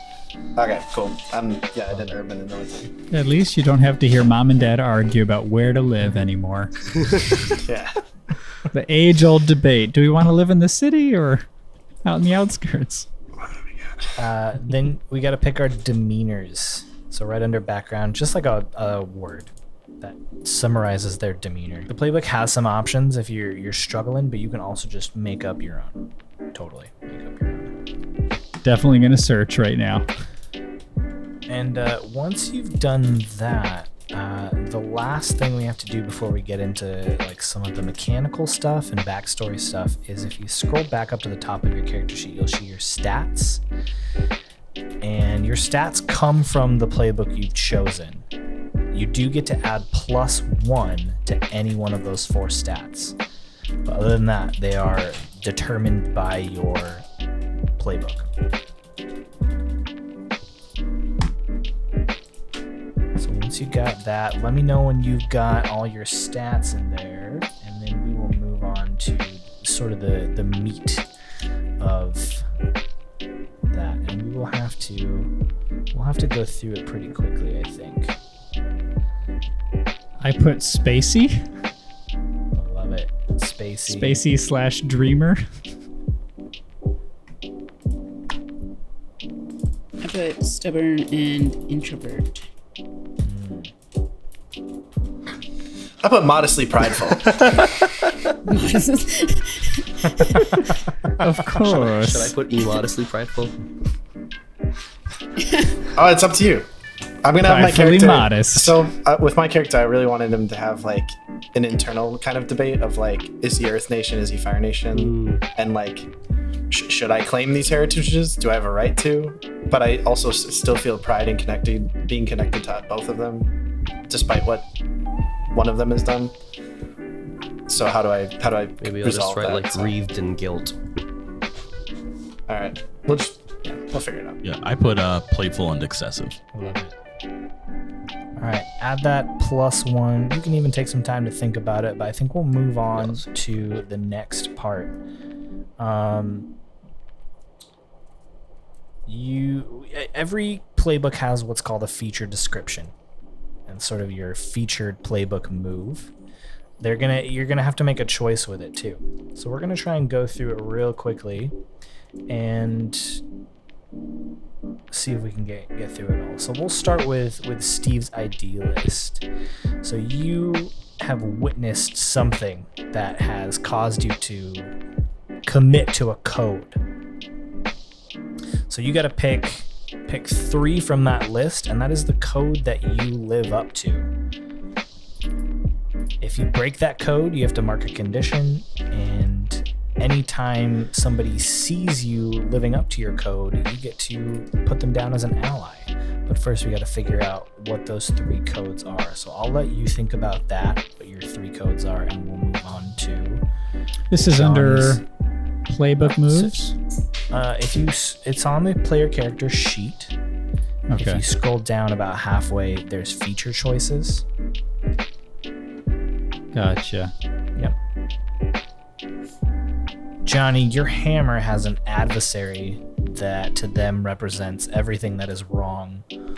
Okay, cool. Um, yeah, I did urban and military. At least you don't have to hear mom and dad argue about where to live anymore. Yeah. the age-old debate: Do we want to live in the city or out in the outskirts? Uh, then we got to pick our demeanors. So right under background, just like a, a word that summarizes their demeanor. The playbook has some options if you're you're struggling, but you can also just make up your own. Totally make up your own. Definitely gonna search right now. And uh, once you've done that, uh, the last thing we have to do before we get into like some of the mechanical stuff and backstory stuff is if you scroll back up to the top of your character sheet, you'll see your stats. And your stats come from the playbook you've chosen. You do get to add plus one to any one of those four stats. But other than that, they are determined by your playbook. Once you got that, let me know when you've got all your stats in there, and then we will move on to sort of the the meat of that, and we will have to we'll have to go through it pretty quickly, I think. I put Spacey, I love it, spacey. Spacey slash Dreamer. I put stubborn and introvert. I put modestly prideful. Of course. Should I put immodestly prideful? oh, it's up to you. I'm gonna have my Pridefully character. modest. So uh, with my character, I really wanted him to have like an internal kind of debate of like, is he Earth Nation? Is he Fire Nation? And like, sh- should I claim these heritages? Do I have a right to? But I also s- still feel pride in connected, being connected to both of them, despite what one of them is done. So how do I how do I Maybe I'll just resolve write that? like So- grieved in guilt. All right, we'll just yeah, we'll figure it out. Yeah, I put uh, playful and excessive. Love it. All right, add that plus one. You can even take some time to think about it, but I think we'll move on Yes. to the next part. Um, you e- every playbook has what's called a feature description, and sort of your featured playbook move. They're gonna you're gonna have to make a choice with it too. So we're gonna try and go through it real quickly, and see if we can get get through it all. So we'll start with with Steve's Idealist. So you have witnessed something that has caused you to commit to a code. So you got to pick pick 3 from that list and that is the code that you live up to. If you break that code, you have to mark a condition and anytime somebody sees you living up to your code, you get to put them down as an ally. But first, we got to figure out what those three codes are. So I'll let you think about that, what your three codes are, and we'll move on to. This is under playbook moves. Uh, if you, s- it's on the player character sheet. If Okay. you scroll down about halfway, there's feature choices. Gotcha. Yep. Johnny, your hammer has an adversary that to them represents everything that is wrong